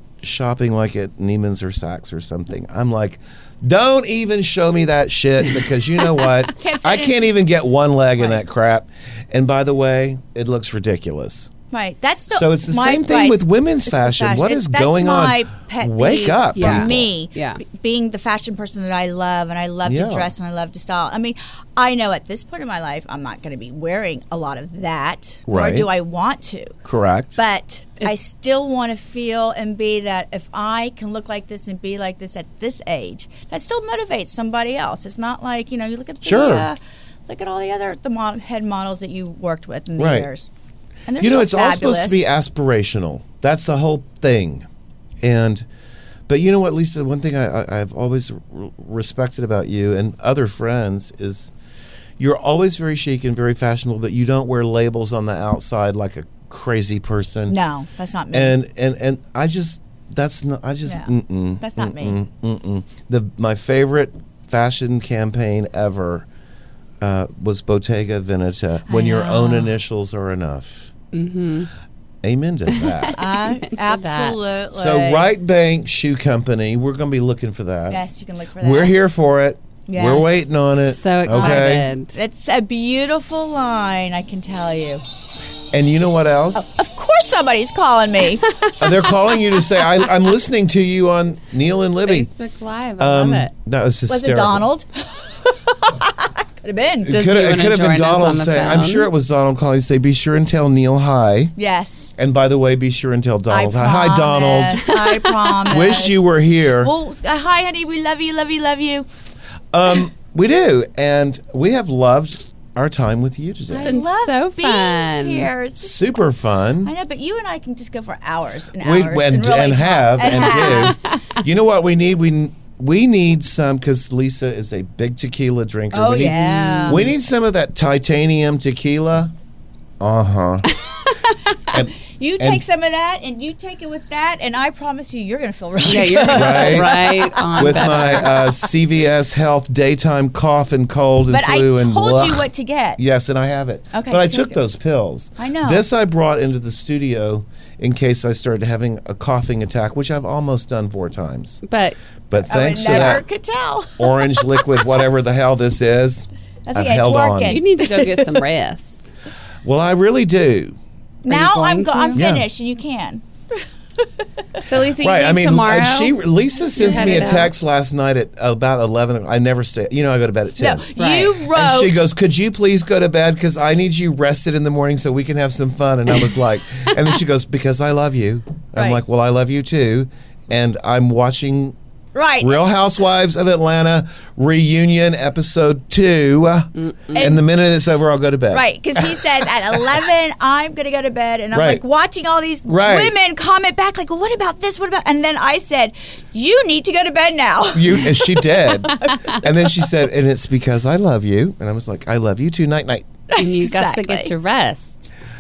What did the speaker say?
shopping, like at Neiman's or Saks or something, I'm like, don't even show me that shit because you know what, Can't fit I in. can't even get one leg in that crap. And by the way, it looks ridiculous. Right. That's the So it's the my- same thing right. with women's It's the fashion. What It's- is that's going on? my pet Wake peeve up, for people. me. Yeah. b- Being the fashion person that I love and I love Yeah. to dress and I love to style. I mean, I know at this point in my life I'm not going to be wearing a lot of that, Right. nor do I want to. Correct. But I still want to feel and be that if I can look like this and be like this at this age, that still motivates somebody else. It's not like you know you look at the Sure. uh, look at all the other the mod- head models that you worked with in the Right. years. And they're you know, still it's all supposed to be fabulous. aspirational. That's the whole thing. And, but you know what, Lisa? One thing I, I, I've always r- respected about you and other friends is you're always very chic and very fashionable, but you don't wear labels on the outside like a crazy person. No, that's not me. And and and I just that's not. I just Yeah. mm-mm, That's not me. mm-mm, mm-mm. The my favorite fashion campaign ever uh, was Bottega Veneta. When your own initials are enough. Mm-hmm. Amen to that. I that. absolutely. so Right Bank Shoe Company, we're going to be looking for that. Yes, you can look for that. We're here for it. We're Yes. waiting on it. So Okay. excited. It's a beautiful line, I can tell you. And you know what else? Uh, Of course, somebody's calling me. They're calling you to say, I, I'm listening to you on Neil and Libby. Facebook Live. I Um, love it. That was Was hysterical. it Donald? Could have been. Does Coulda- you it wanna could have been join us on Donald the saying, I'm phone? sure it was Donald calling to say, be sure and tell Neil hi. yes. And by the way, be sure and tell I Donald hi. Hi, Donald. promise, I promise. Wish you were here. Well, s- hi, honey. We love you. Love you. Love you. Um, we do. And we have loved our time with you today. It's been Love so being fun. Here. It's just- Super fun. I know, but you and I can just go for hours and we hours and, really and talk. have And and, do. You know what we need? We we need some because Lisa is a big tequila drinker. Oh, we need, yeah. We need some of that titanium tequila. Uh huh. and You take some of that, and you take it with that, and I promise you, you're going to feel really Yeah, good. you're Right? right, on. with that. my uh, CVS Health daytime cough and cold and But I flu told and you blah. what to get. Yes, and I have it. Okay, but I so took good. those pills. I know. This I brought into the studio in case I started having a coughing attack, which I've almost done four times. but But I thanks would to Oh, never that could tell. orange liquid, whatever the hell this is, I think I've it's held you on. working. need to go get some rest. Well, I really do. Now I'm going go- to? I'm Yeah. finished, and you can. So Lisa, you right. leave I mean, tomorrow. uh, she Lisa sends me headed a out? text last night at about eleven. o'clock. I never stay. You know, I go to bed at ten. No, Right. you And wrote. And she goes, "Could you please go to bed because I need you rested in the morning so we can have some fun." And I was like, and then she goes, "Because I love you." I'm Right. like, "Well, I love you too," and I'm watching right. Real Housewives of Atlanta reunion episode 2 and the minute it's over, I'll go to bed. Right, because he says at eleven I'm gonna go to bed, and I'm Right. like watching all these Right. women comment back like, well, "What about this? What about?" And then I said, "You need to go to bed now." You and she did, and then she said, "And it's because I love you." And I was like, "I love you too." Night, night. and you got to get Exactly. your rest.